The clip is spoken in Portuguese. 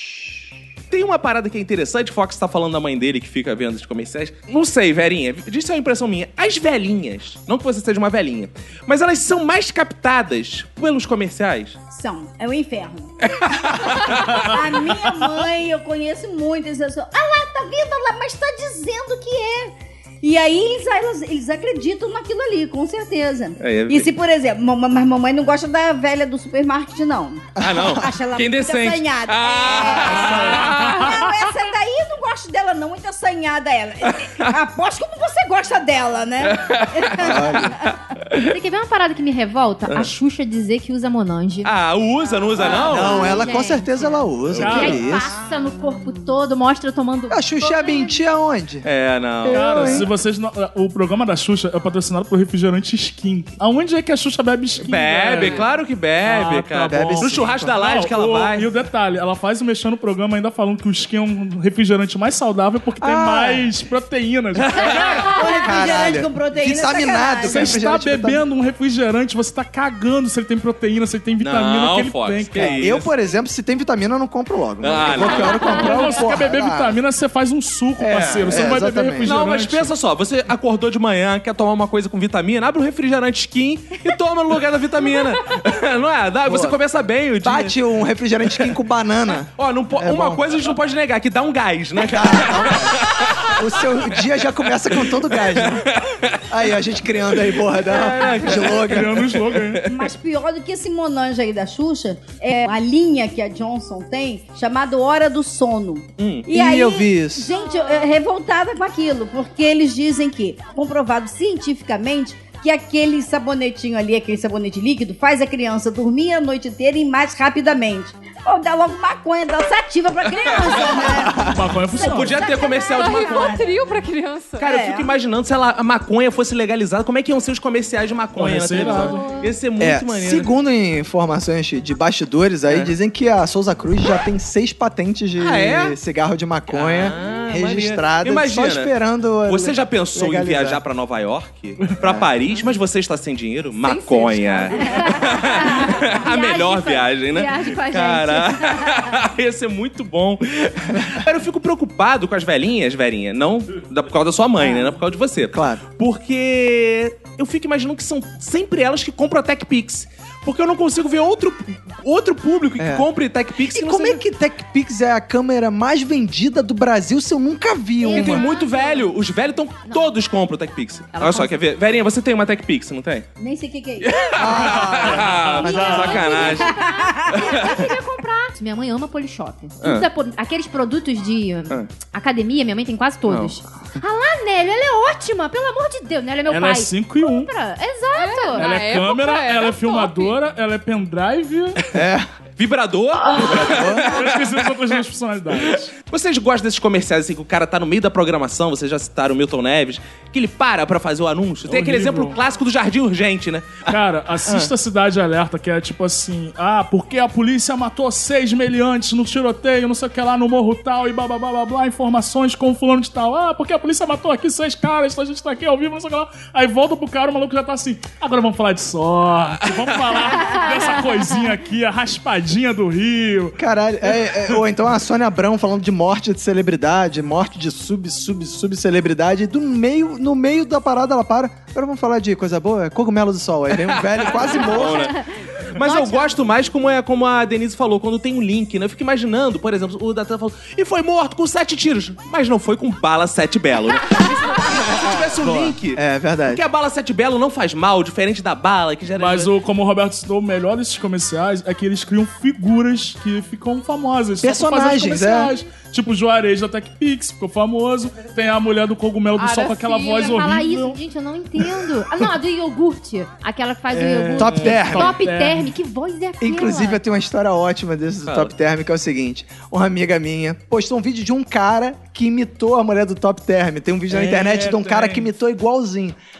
Tem uma parada que é interessante, Fox tá falando da mãe dele que fica vendo os comerciais. Não sei, velhinha, diz se é uma impressão minha. As velhinhas, não que você seja uma velhinha, mas elas são mais captadas pelos comerciais. São. É o inferno. a minha mãe, eu conheço muitas pessoas. Ah lá, tá vendo? Ah lá, mas tá dizendo que é. E aí eles, elas- eles acreditam naquilo ali, com certeza. É, é- E se, por exemplo, mam- mas mamãe não gosta da velha do supermarket, não. Ah, não. Acha ela Quem muito decente. assanhada. Ah! É, não, essa daí eu não gosto dela, não. Muito assanhada ela. É, Aposto como você gosta dela, né? Você quer ver uma parada que me revolta? Ah. A Xuxa dizer que usa Monange. Ah, usa, não usa, não? Ah. é Não, ela com gente. certeza ela usa. E Que Cara. aí isso? passa no corpo todo, mostra eu tomando. A Xuxa é a mentir aonde? É, não. Cara, hein? se vocês não... O programa da Xuxa é patrocinado por refrigerante Skin. Aonde é que a Xuxa bebe Skin? Bebe, velho? claro que bebe, Ah, tá cara. bom. no churrasco da laje Não, que ela o- vai. E o detalhe, ela faz o mexendo no programa ainda falando que o skin é um refrigerante mais saudável porque tem Ah. mais proteínas. Ou refrigerante Caralho. com proteína. é Vitaminado, sacanagem. Você está Refrigerante bebendo um refrigerante, você tá cagando se ele tem proteína, se ele tem vitamina, Não, que ele Fox, tem, que cara. é Eu, isso. por exemplo, se tem vitamina, eu não compro logo. mano. Ah, Qualquer não. hora eu comprar, eu Não, você porra, quer beber dá. vitamina, você faz um suco, É, parceiro. Você é, não vai beber exatamente. refrigerante. Não, mas pensa só, você acordou de manhã, quer tomar uma coisa com vitamina, abre o refrigerante skin e toma no lugar da vitamina. não é? Dá- Você começa bem o dia. Bate um refrigerante Kim com banana. Ó, não po- É uma bom. coisa a gente não pode negar, que dá um gás, né, cara? então O seu dia já começa com todo gás, né? Aí, a gente criando aí, porra, né? da slogan. Criando um slogan, hein? Mas pior do que esse monange aí da Xuxa é a linha que a Johnson tem chamada Hora do Sono. Hum, Ih, eu vi isso. Gente, eu- é revoltada com aquilo, porque eles dizem que, comprovado cientificamente, que aquele sabonetinho ali, aquele sabonete líquido, faz a criança dormir a noite inteira e mais rapidamente. Ou dá logo maconha, dá sativa pra criança, né? Maconha funciona. Podia ter comercial de Dá maconha. Rivotril é um pra criança. Cara, eu É. fico imaginando se ela- a maconha fosse legalizada, como é que iam ser os comerciais de maconha Porra, na sei lá. televisão? Ia ser muito É, maneiro. segundo informações de bastidores aí, dizem que a Souza Cruz já tem seis patentes de Ah, é? cigarro de maconha Ah, registradas, maneiro. só Imagina, esperando... Você já pensou né? legalizar. É. em viajar pra Nova York, pra Paris, mas você está sem dinheiro? Maconha. a Viagem melhor com- viagem, né? viagem com a gente. Cara, ia ser muito bom. Cara, eu fico preocupado com as velhinhas, velhinha. Não da- por causa da sua mãe, né? Não por causa de você. Claro. Porque eu fico imaginando que são sempre elas que compram a TechPix. Porque eu não consigo ver outro, outro público É. que compre TechPix. E que não como é seja- que TechPix é a câmera mais vendida do Brasil se eu nunca vi Porque tem uma? muito velho. Os velhos estão. Todos compram o TechPix. Olha só, quer ver? Verinha, você tem uma TechPix, não tem? Nem sei o que, que é isso. Ah, mas é. sacanagem. Eu queria comprar. Minha mãe ama Polishop. Ah. Tudo da Poli- Aqueles produtos de hum, academia, minha mãe tem quase todos. Ah lá, Nélio, ela é ótima, pelo amor de Deus. Nélio é meu Ela pai. é 5 e 1. Um. Compra. Exato. Ela Na é época, câmera, era ela é top. filmadora, ela é pendrive. Vibrador. Eu esqueci as outras duas funcionalidades. Vocês gostam desses comerciais assim que o cara tá no meio da programação, vocês já citaram o Milton Neves, que ele para pra fazer o anúncio. Tem aquele Horrível. exemplo clássico do Jardim Urgente, né? Cara, assista Cidade Alerta, que é tipo assim: ah, porque a polícia matou seis meliantes no tiroteio, não sei o que lá, no morro tal, e blá blá blá blá blá, informações com fulano de tal. Ah, porque a polícia matou aqui seis caras, a gente tá aqui ao vivo, não sei o que lá. Aí volta pro cara, o maluco já tá assim: agora vamos falar de sorte, vamos falar dessa coisinha aqui, a raspadinha do Rio. Caralho, é, é, ou então a Sônia Abrão falando de morte de celebridade, morte de sub, sub, sub celebridade, e do meio, no meio da parada ela para. Agora vamos falar de coisa boa, é cogumelo do sol. Aí vem um velho quase morto. Mas eu gosto mais como é como a Denise falou, quando tem um link, né? Eu fico imaginando, por exemplo, o Datan falou, e foi morto com sete tiros, mas não foi com bala sete belo, né? Se tivesse um link. É verdade. Porque a bala sete belo não faz mal, diferente da bala que gera. Mas o, como o Roberto citou, o melhor desses comerciais é que eles criam figuras que ficam famosas. só pra fazer os Personagens, comerciais. Tipo o Juarez da TechPix, ficou famoso. Tem a mulher do cogumelo do sol com aquela Aracilha, voz Falar horrível. isso, gente, eu não entendo. Ah, não, a do iogurte. Aquela que faz o iogurte. Top Term. Top É, Term. Term. Que voz é aquela? Inclusive, eu tenho uma história ótima desse do Top Term, que é o seguinte: uma amiga minha postou um vídeo de um cara que imitou a mulher do Top Term. Tem um vídeo na É, internet de um cara tem. que imitou igualzinho.